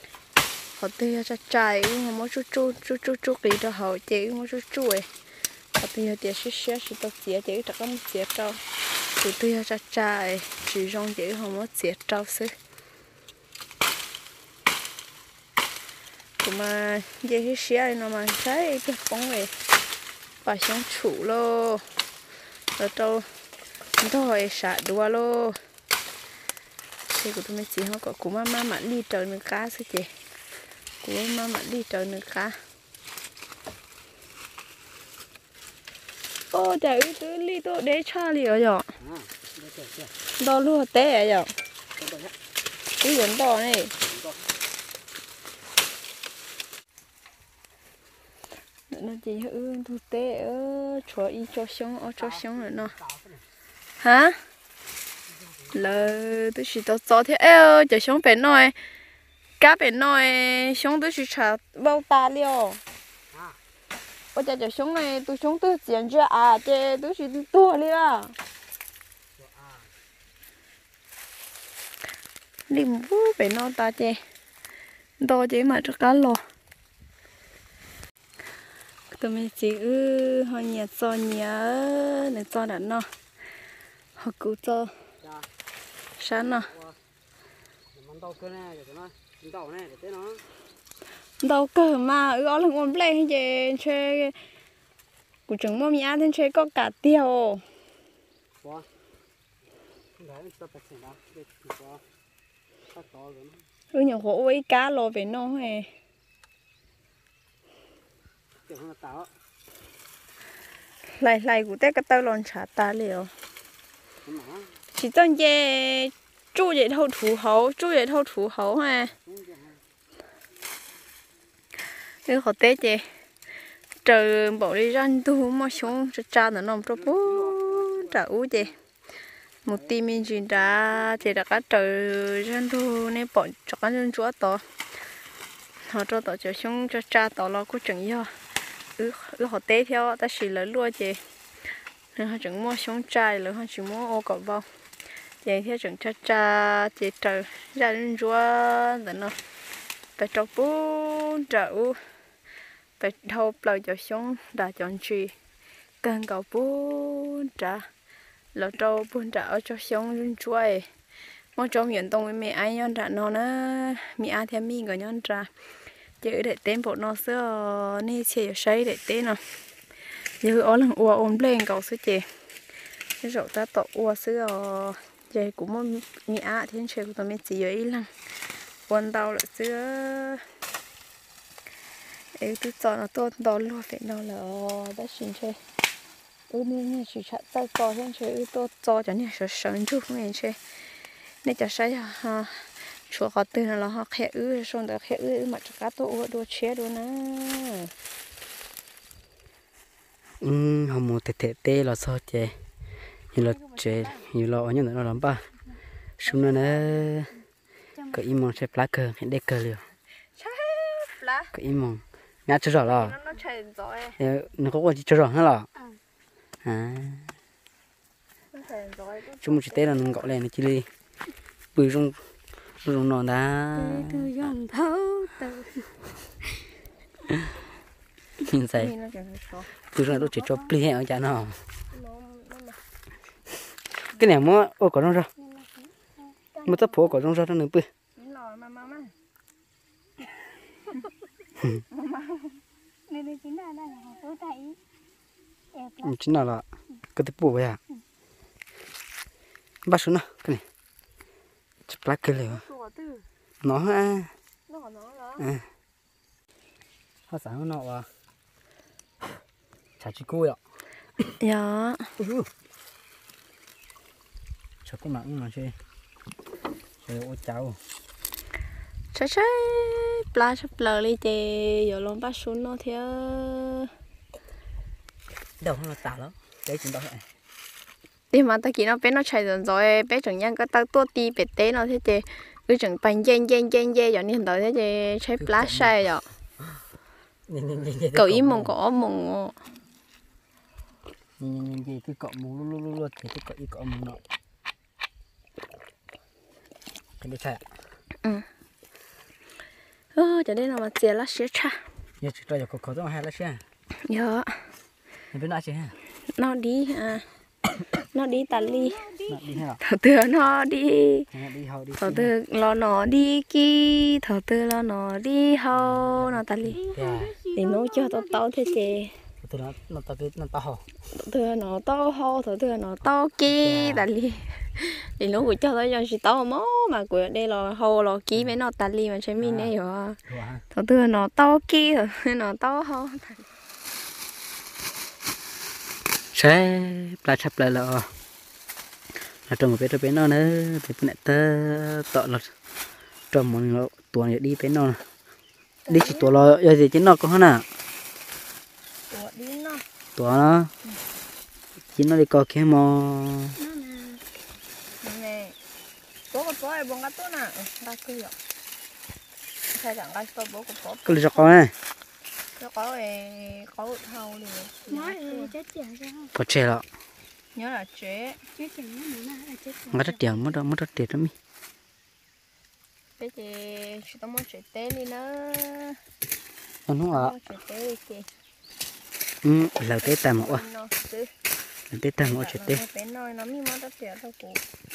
Họ tươi cho trái mà chút chút chút chút chút đi cho họ chị mỗi chút chút ấy họ tươi thì sẽ sẽ sẽ chia chỉ chắc không chia trâu. Thì tươi cho trái chỉ rong chỉ họ có chia trâu xứ mà vậy sẽ sẽ nó mà trái cái phong này, bà sống chủ lô. Rồi đâu thôi, xả đua lô. Thì của tôi mới chỉ họ có của mama mà đi trời nữa cá sao chị. Của mama đi trời nữa cá ô trời ơi tôi đi tô đế cha li ở dọ đo luôn té ở dọ cái vấn đo này. Nó chỉ hư thu tế ở chỗ y cho sống ở cho sống rồi nó. Hả? Lờ, tôi chỉ tao cho thế. Ơ cho sống bé nói cá bé nói sống tôi chỉ trả bao ta liao bây giờ mà mình chỉ ư họ nhà cho nhớ để cho đã nó họ cứu cho sáng nó đâu cơ mà ư ở là ngon hay gì chơi của chúng mong nhá thì chơi có cả tiêu ư nhiều hộ với cá lò về nó táo lại lại của té cái tao lon trả ta liệu chỉ tên về chú vậy thâu thủ hậu chú vậy thâu thủ hậu ha nếu họ té chị. Trời bỏ đi răn tu mà xuống cho cha nó nằm trong bố trả u chị. Một tí mình chuyển ra thì đã cả trời răn tu nên bỏ cho cái dân chúa to. Họ cho tổ cho xuống, cho cha to lo cũng chừng do. Ừ ừ họ té theo ta chỉ lấy luôn chị. Nên họ chừng mua xuống trai rồi họ chỉ mua ô cỏ vào. Chị theo chừng cha cha, chị trời, ra dân chúa rồi nó phải cho bố trả u phải thâu bao cho xuống đã chọn truy cần cầu buôn trả lỡ trâu buôn trả ở cho xuống luôn chuối mong trong hiện tông với mẹ ai nhon trả nó nữa mẹ ai theo mi người nhon trả chữ để tên bộ nó xưa nè chơi xây để tên nó giờ ở lần ua ôm lên cầu xưa chị cái rổ ta tổ ua xưa giờ cũng mong mẹ ai thiên chơi của tôi mẹ chỉ ở lần quân tàu là xưa ấy tôi cho nó tốt đó luôn phải nó là đã xin chơi ừ nên như chỉ chặt tay to hơn chơi ừ tôi cho cho nên sợ sợ chút mình chơi nên chả sai ha. Chúa họ từ là họ khẽ ừ xong rồi khẽ ừ mà cho cá tôi đồ chế đồ nè ừ họ mua tê tê tê là sao chơi như là chơi như là ở những nó làm ba. Xuống nó nè cái im mong chơi plá cờ cái đê cờ liều lá cái im ngã chưa rõ là nó nó chạy rồi nó có gì chưa rõ hết là à. Rồi chúng mình chỉ té là nó gọi lên chỉ đi bự trong trong nó đã nhìn thấy rồi bự trong nó chỉ cho pli ở chả nó nó nó mà. Cái này mua ô có trong ra. Mua tấp phố có trong ra nó nữa bự nó mà mà mà nên đây chính là là Ừ, chính là là cái phố vậy à? Bắt xuống nào cái này. Chụp lá cái này nó ha. Nó nó đó à. Họ sáng nó à? Chả chỉ cô ạ. Dạ. Chả có mạng mà chơi chơi ô cháu sai sai pla sắp lờ đi chè. Giờ lòng bắt xuống nó theo đâu nó tả lắm. Đấy chúng ta đi mà ta kia nó bé nó chạy dần rồi. Bé chẳng nhang cái tao tua ti bé té nó thế chè. Cứ chẳng bánh yen yen yen yen giờ nên tới thế chè. Chạy pla sai rồi. Cậu im mong có mong nhìn nhìn nhìn cái cọ mù. Lu lu lu thì cái cọ y cọ mù nọ cái đấy chạy ơ cho nên là mà chè lá xía cha giờ chỉ cho giờ có có hai lá dạ. Mình biết nói gì ha? Nó đi à nó đi tà ly. Đi thở tư nó đi. Đi đi thở tư lo nó đi ki. Thở tư lo nó đi hâu nó tà ly. Thì nó cho tao tao thế chè từ nó nó tao nó tao hậu. Thở tư nó tao hâu thở tư nó tao ki tà ly thì nó cũng cho tao cho chỉ tao mó mà của đây là hâu là ki mấy nó tà ly mà chơi min này rồi thở tư nó tao ki thở tư nó tao hâu sẽ là sắp lại là là trong một cái bên nó nữa thì bên này tớ tọt là trong một nó tuần đi bên nó đi chỉ tuần lo giờ gì chứ nó có hả? Của đi nó. Tuần nó chỉ nó đi coi cái mò. Này bố có bố bố cái tốt nè ba cứ vậy thay chẳng cái tôi bố có bố cái lì con này nó có về có thâu đi nói là chết trẻ ra không có trẻ lọ nhớ là muốn là chết trẻ mất tiền mất mất rất tiền lắm bây giờ chúng ta muốn chế té đi nữa anh không ạ té ừ là cái một nó chứ là cái một chuyện tê bé nói nó mi mất tiền thôi cụ